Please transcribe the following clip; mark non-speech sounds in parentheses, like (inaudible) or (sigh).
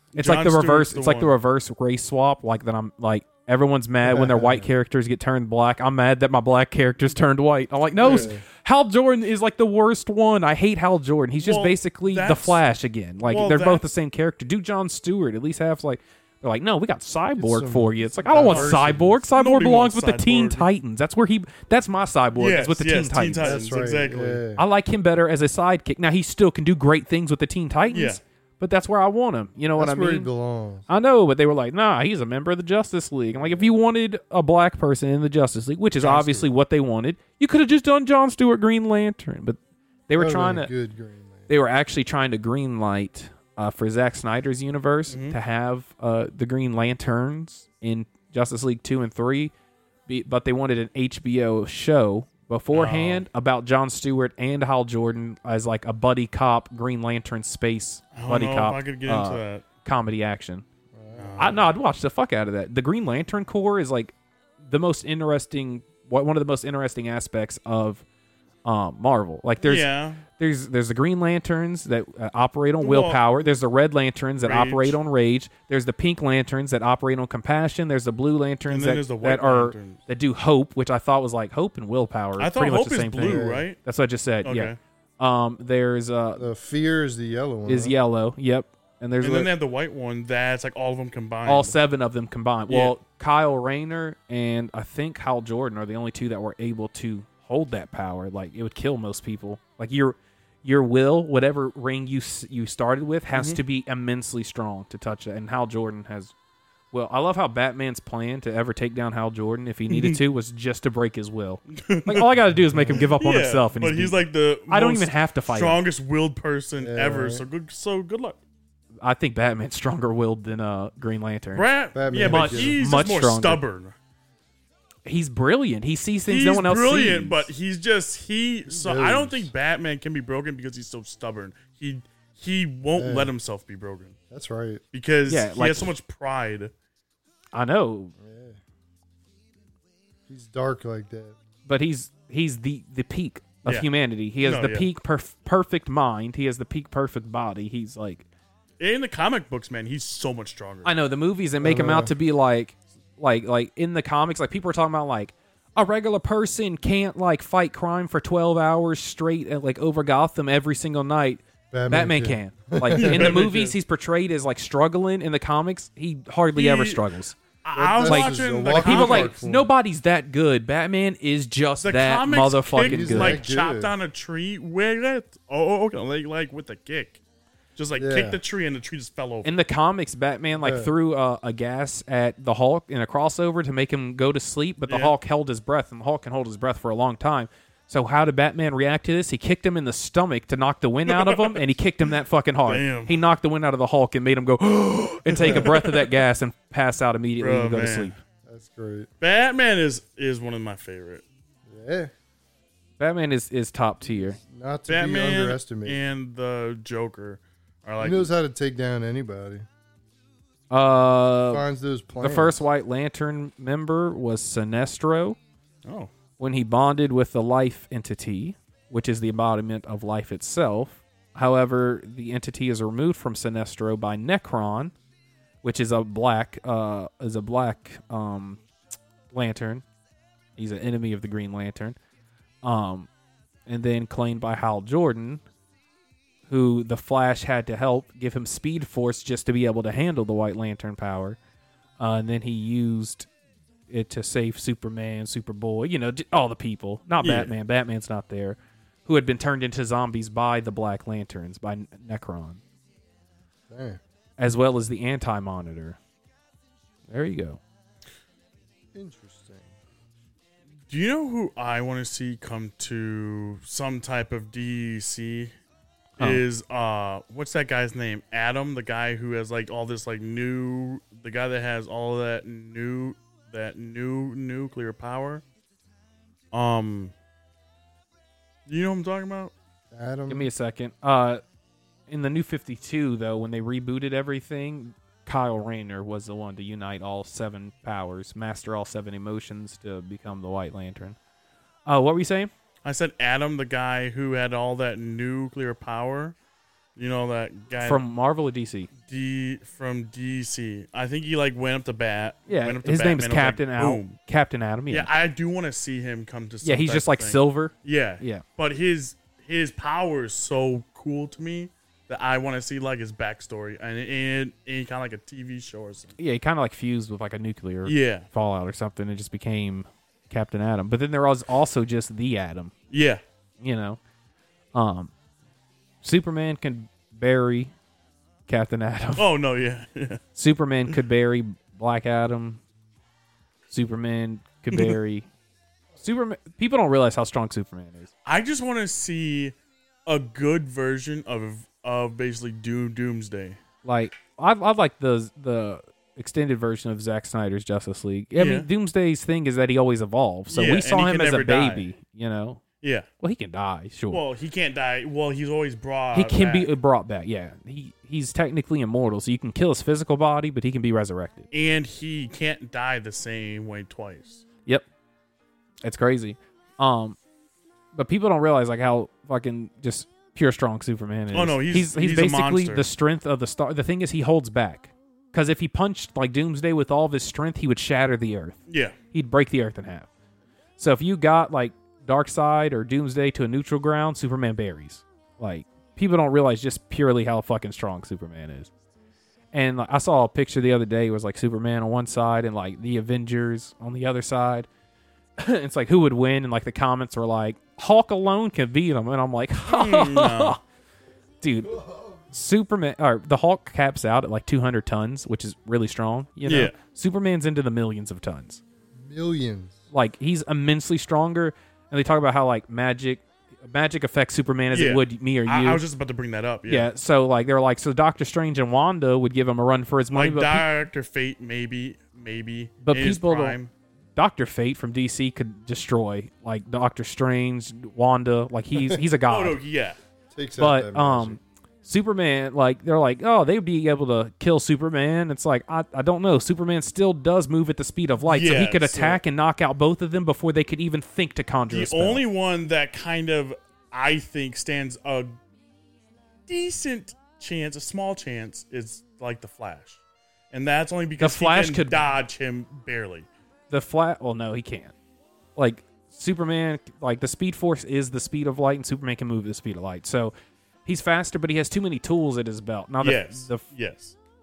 It's John like the Stewart's reverse. the it's like the one. reverse race swap. Like that, I'm like everyone's mad when their white characters get turned black. I'm mad that my black characters turned white. I'm like, no, s- Hal Jordan is like the worst one. I hate Hal Jordan. He's just Well, basically the that's- Flash again. Like well, they're both the that's- same character. Do John Stewart at least have like. They're like, no, we got Cyborg some for you. It's like I don't want diversity. Cyborg. Cyborg Nobody belongs wants with the Teen Cyborg. Titans. That's where he. That's my Cyborg. Yes, is with the yes, Teen Titans. That's right. exactly. Yeah. I like him better as a sidekick. Now he still can do great things with the Teen Titans. Yeah. But that's where I want him. You know what That's I mean? where he belongs. I know, but they were like, nah, he's a member of the Justice League. I'm like, if you wanted a black person in the Justice League, which is obviously what they wanted, you could have just done John Stewart Green Lantern. But they were That would've trying been to, a good Green Lantern. they were actually trying to green light uh, for Zack Snyder's universe Mm-hmm. to have uh, the Green Lanterns in Justice League 2 and 3, be, but they wanted an HBO show beforehand Oh. about John Stewart and Hal Jordan as like a buddy cop, Green Lantern space I don't buddy know cop if I could get uh, into that. Uh, comedy action. I no, I'd watch the fuck out of that. The Green Lantern Corps is like the most interesting, one of the most interesting aspects of um, Marvel. Like there's yeah, there's there's the Green Lanterns that uh, operate on willpower. there's the Red Lanterns that Rage. operate on rage. There's the Pink Lanterns that operate on compassion. There's the Blue Lanterns then that, there's the that White are Lanterns. that do hope, which I thought was like hope and willpower. I It's thought pretty much Hope the is same blue, thing. right? That's what I just said. Okay. Yeah. Um. There's uh The fear is the yellow one. is right? yellow. Yep. And there's And the- then they have the white one. That's like all of them combined. all seven of them combined. Yeah. Well, Kyle Rayner and I think Hal Jordan are the only two that were able to hold that power. Like it would kill most people. Like your your will, whatever ring you s- you started with, has Mm-hmm. to be immensely strong to touch it. And Hal Jordan has. Well, I love how Batman's plan to ever take down Hal Jordan, if he (laughs) needed to, was just to break his will. Like all I got to do is make him give up on Yeah, himself, and but he's beat. like the I don't most even have to fight. him. strongest willed person ever. right. So good. So good luck. I think Batman's (laughs) stronger willed than uh, Green Lantern. Brad, Batman yeah, but makes it he's much just more stronger. stubborn. He's brilliant. He sees things He's no one else brilliant, sees. but he's just he. So I don't knows. think Batman can be broken because he's so stubborn. He he won't let himself be broken That's right. because Yeah, he like- has so much pride. I know He's dark like that. but he's he's the the peak of Yeah. humanity. He has No, the yeah. peak perf- perfect mind. He has the peak perfect body. He's like In the comic books, man, he's so much stronger. I know the movies that make him out to be like like like in the comics like people are talking about like a regular person can't like fight crime for 12 hours straight and like over Gotham every single night. Batman Batman, can. (laughs) can. Like in the Batman movies can. he's portrayed as like struggling in the comics he hardly ever He- struggles. I I was Like- watching the Like, People comic- like Hardcore. nobody's that good. Batman is just the that comics motherfucking kick, good. Like Good. chopped down a tree with it. Oh, okay. Like, like with a kick, just like Yeah. kicked the tree and the tree just fell over. in the comics, Batman like Yeah. threw uh, a gas at the Hulk in a crossover to make him go to sleep, but the Yeah. Hulk held his breath, and the Hulk can hold his breath for a long time. So how did Batman react to this? He kicked him in the stomach to knock the wind out of him, and he kicked him that fucking hard. Damn. He knocked the wind out of the Hulk and made him go (gasps) and take (laughs) a breath of that gas and pass out immediately Bro, and go to man. sleep. That's great. Batman is is one of my favorite. Yeah. Batman is is top tier. Not to be Batman underestimated. and the Joker are He like knows how to take down anybody. Uh, Finds those plans. the first White Lantern member was Sinestro. oh when he bonded with the life entity, which is the embodiment of life itself. However, the entity is removed from Sinestro by Necron, which is a black uh, is a black um, lantern. He's an enemy of the Green Lantern, um, and then claimed by Hal Jordan, who the Flash had to help give him Speed Force just to be able to handle the White Lantern power. Uh, and then he used it to save Superman, Superboy, you know, j- all the people. Not Yeah. Batman. Batman's not there. Who had been turned into zombies by the Black Lanterns, by N- Necron, Damn. as well as the Anti Monitor. There you go. Interesting. Do you know who I want to see come to some type of DEC? Huh. Is uh, what's that guy's name? Adam, the guy who has like all this like new, the guy that has all that new, that new nuclear power. Um, you know what I'm talking about? Adam. Give me a second. Uh, in the New Fifty Two, though, when they rebooted everything, Kyle Rayner was the one to unite all seven powers, master all seven emotions to become the White Lantern. Uh, what were you saying? I said Adam, the guy who had all that nuclear power. You know that guy From Marvel or DC? D from DC. I think he like went up to bat. Yeah, went up to his bat, name is man, I was like, Captain Al. boom. Captain Adam. Yeah, Yeah, I do want to see him come to. Some yeah. He's type just of like thing. silver. Yeah, Yeah. But his his power is so cool to me that I want to see like his backstory and and, and kind of like a TV show or something. Yeah, he kind of like fused with like a nuclear Yeah, fallout or something, and just became Captain Adam. But then there was also just the Adam. yeah, you know. Um Superman can bury Captain Adam. (laughs) Oh no, yeah, yeah. Superman could bury Black Adam. Superman (laughs) could bury Superman people don't realize how strong Superman is. I just want to see a good version of of basically Doom Doomsday. Like I I like the the extended version of Zack Snyder's Justice League. I Yeah. mean Doomsday's thing is that he always evolves. So Yeah, we and he saw him can as a never die. baby, you know. Yeah. Well, he can die, sure. Well, he can't die. Well, he's always brought. he can be back. brought back. Yeah. He he's technically immortal, so you can kill his physical body, but he can be resurrected. and he can't die the same way twice. Yep. It's crazy. Um but people don't realize like how fucking just pure strong Superman is. Oh, no, he's- he's, he's a basically monster. the strength of the star. The thing is he holds back. Cuz if he punched like Doomsday with all of his strength, he would shatter the earth. Yeah. He'd break the earth in half. So if you got like Darkseid or Doomsday to a neutral ground, Superman buries. Like people don't realize just purely how fucking strong Superman is. And like, I saw a picture the other day it was like Superman on one side and like the Avengers on the other side. (laughs) it's like who would win? And like the comments were like Hulk alone can beat him, and I'm like, (laughs) Mm, no. dude, Superman or the Hulk caps out at like 200 tons, which is really strong. You know, Yeah. Superman's into the millions of tons Millions. like he's immensely stronger and they talk about how like magic magic affects superman as Yeah. it would me or you I, I was just about to bring that up. yeah. so like they were like so doctor strange and wanda would give him a run for his money like but pe- Director Fate, maybe, maybe. But in his people don't- prime. dr fate from dc could destroy like doctor strange wanda like he's he's a (laughs) Oh god no, yeah, Takes out that but magic. um superman like they're like oh they'd be able to kill superman it's like i, I don't know superman still does move at the speed of light so he Yeah, could so- attack and knock out both of them before they could even think to conjure a the spell. only one that kind of I think stands a decent chance, a small chance, is like the Flash, and that's only because Flash he can could- dodge him barely. the flat well no he can't like superman like the speed force is the speed of light and superman can move at the speed of light so he's faster but he has too many tools at his belt now the, yes, the yes,